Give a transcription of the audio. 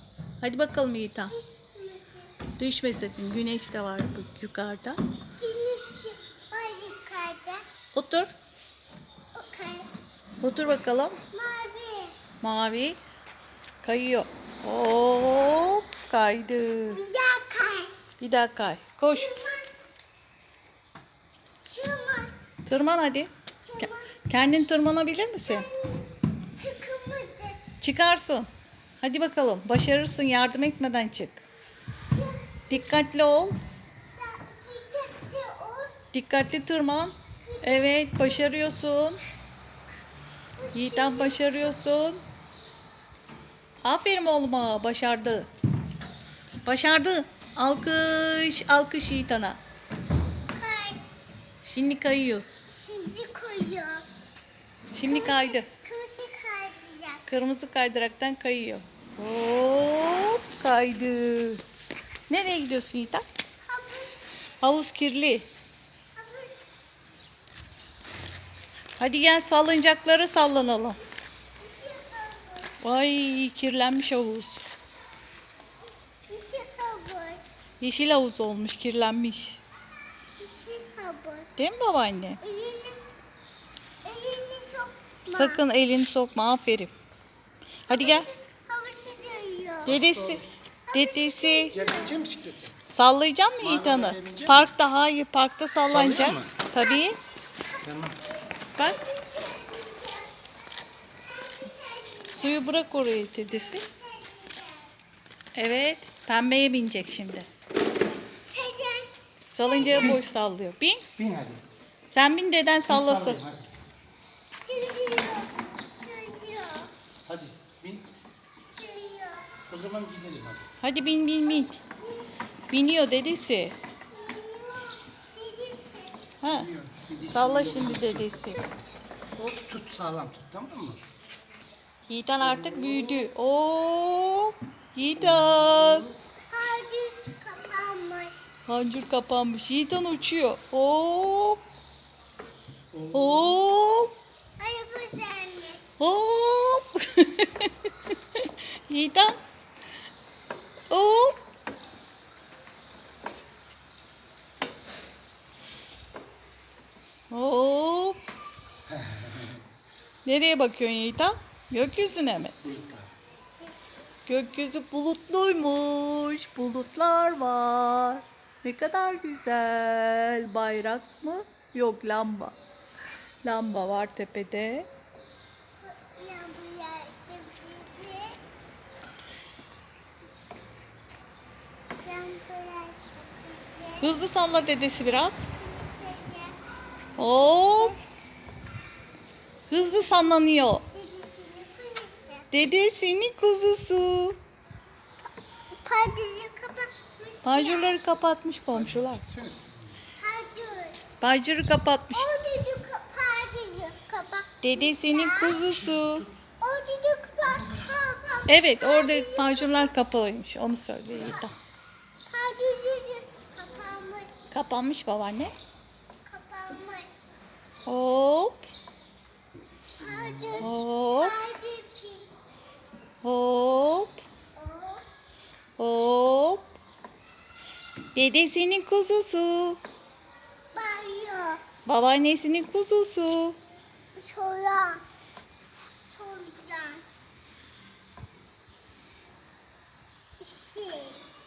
Hadi bakalım Yiğitan. Düşmesin. Güneş de var yukarıda. Güneşli var yukarıda. Otur. Otur bakalım. Mavi. Mavi. Kayıyor. Hop kaydı. Bir daha kar. Bir daha kay. Koş. Çıma. Tırman hadi. Çıma. Kendin tırmanabilir misin? Çıkamadı. Çıkarsın. Hadi bakalım. Başarırsın. Yardım etmeden çık. Dikkatli ol. Dikkatli tırman. Evet, başarıyorsun. Yiğitan başarıyorsun. Aferin oğluma, başardı. Başardı. Alkış, alkış Yiğitan'a. Kar. Şimdi kayıyor. Şimdi koyuyor. Şimdi kaydı. Kırmızı kaydıraktan kayıyor. Hop, kaydı. Nereye gidiyorsun Yiğitan? Havuz. Havuz kirli. Havuz. Hadi gel salıncaklara sallanalım. Bizi havuz. Ay kirlenmiş havuz. Bizi havuz. Yeşil havuz olmuş, kirlenmiş. Havuz. Değil mi babaanne? Elini, elini sokma. Sakın elini sokma, aferin. Hadi gel. Dedesi, dedesi. Bisikleti. Sallayacak mı Yiğitan'ı? Mavi binecek Parkta, hayır parkta sallanacak. Sallıyor mu? Tabii. Tamam. Bak. Suyu bırak oraya dedesi. Evet, pembeye binecek şimdi. Sezen. Salıncağı boş sallıyor. Bin. Bin hadi. Sen bin deden Bin sallasın. sallayayım, hadi. Sürüyor. Sürüyor. Hadi bin. Sürüyor. O zaman gidelim hadi. Hadi bin bin bin. Biniyor dedesi. Ha. Salla şimdi dedesi. Hop tut sağlam tut tamam mı? Yiğitan artık büyüdü. Oo! Yiğitan. Pardüs kapanmış. Hancur kapanmış. Yiğitan uçuyor. Hop! Hop! Araba gelmiş. Hop! Yiğitan. Hop! Hop! Nereye bakıyorsun Yiğitan? Gökyüzüne mi? Bulutlar. Gökyüzü bulutluymuş. Bulutlar var. Ne kadar güzel. Bayrak mı? Yok lamba. Lamba var tepede. Hızlı salla dedesi biraz. Hop. Hızlı sallanıyor. Dedesinin kuzusu. Pardüsü kapatmış. Panjurları kapatmış komşular. Panjuru kapatmış. O dedi ka- pardüsü kapat. Dedesinin kuzusu. O dedi kapat. Evet orada panjurlar kapalıymış. Onu söylüyor Yiğitan. Pardüsü kapanmış. Kapanmış babaanne. Kapanmış. Hop. Hop. Hop. Hop. Dedesinin kuzusu. Babaannesinin kuzusu. Soran. Soran.